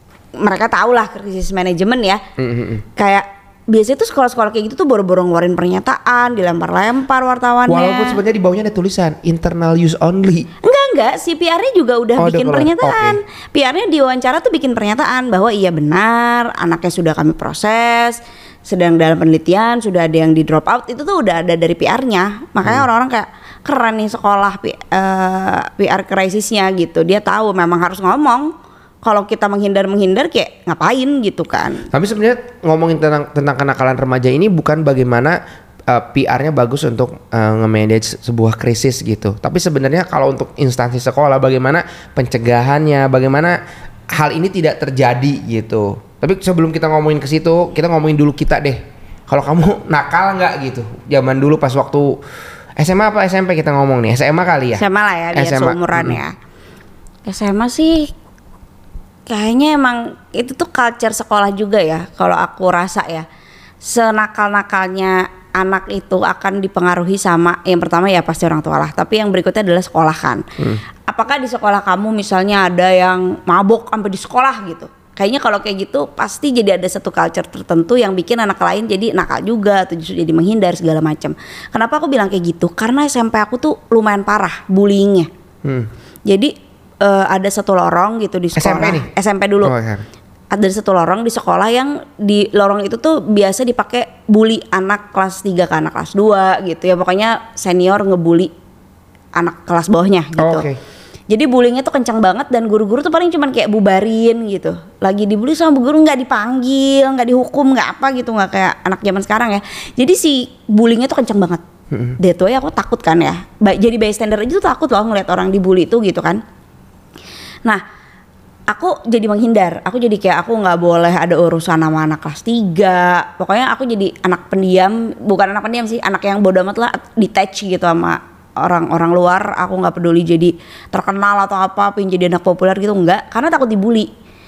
mereka tahu lah krisis manajemen ya Mm-mm. kayak biasanya tuh sekolah-sekolah kayak gitu tuh boro-boro ngeluarin pernyataan dilempar-lempar wartawannya walaupun sebenarnya di bawahnya ada tulisan internal use only Enggak enggak, si PR-nya juga udah Oh, bikin pernyataan. PR-nya di wawancara tuh bikin pernyataan bahwa iya benar, anaknya sudah kami proses, sedang dalam penelitian, sudah ada yang di drop out. Itu tuh udah ada dari PR-nya. Makanya Hmm. orang-orang kayak keren nih sekolah P- eh, PR krisisnya gitu. Dia tahu memang harus ngomong. Kalau kita menghindar-menghindar kayak ngapain gitu kan. tapi sebenarnya ngomongin tentang tentang kenakalan remaja ini bukan bagaimana uh, PR-nya bagus untuk uh, nge-manage sebuah krisis gitu tapi sebenarnya kalau untuk instansi sekolah bagaimana pencegahannya bagaimana hal ini tidak terjadi gitu tapi sebelum kita ngomongin ke situ kita ngomongin dulu kita deh kalau kamu nakal nggak gitu zaman dulu pas waktu SMA apa SMP kita ngomong nih SMA kali ya SMA lah ya biar SMA. seumuran Mm. ya. SMA sih kayaknya emang itu tuh culture sekolah juga ya kalau aku rasa ya. Senakal-nakalnya anak itu akan dipengaruhi sama yang pertama ya pasti orang tua lah, tapi yang berikutnya adalah sekolah kan. Hmm. Apakah di sekolah kamu misalnya ada yang mabok sampai di sekolah gitu? Kayaknya kalau kayak gitu pasti jadi ada satu culture tertentu yang bikin anak lain jadi nakal juga atau justru jadi menghindar segala macam. Kenapa aku bilang kayak gitu? Karena SMP aku tuh lumayan parah bullyingnya. Hmm. Jadi eh, ada satu lorong gitu di sekolah. SMP nih? SMP dulu. Oh, iya. Ada satu lorong di sekolah yang di lorong itu tuh biasa dipakai bully anak kelas 3 ke anak kelas 2 gitu ya. Pokoknya senior ngebully anak kelas bawahnya gitu. Oh, oke. Jadi bullyingnya tuh kencang banget dan guru-guru tuh paling cuman kayak bubarin gitu. Lagi dibully sama bu guru nggak dipanggil, nggak dihukum, nggak apa gitu, nggak kayak anak zaman sekarang ya. Jadi si bullyingnya tuh kencang banget. That way aku takut kan ya. Ba- Jadi bystander aja tuh takut loh ngeliat orang dibully itu gitu kan. Nah, aku jadi menghindar. Aku jadi kayak aku nggak boleh ada urusan sama anak kelas 3. Pokoknya aku jadi anak pendiam, bukan anak pendiam sih, anak yang bodoh amat lah detach gitu sama orang-orang luar. Aku nggak peduli jadi terkenal atau apa, pengen jadi anak populer gitu enggak, karena takut dibully.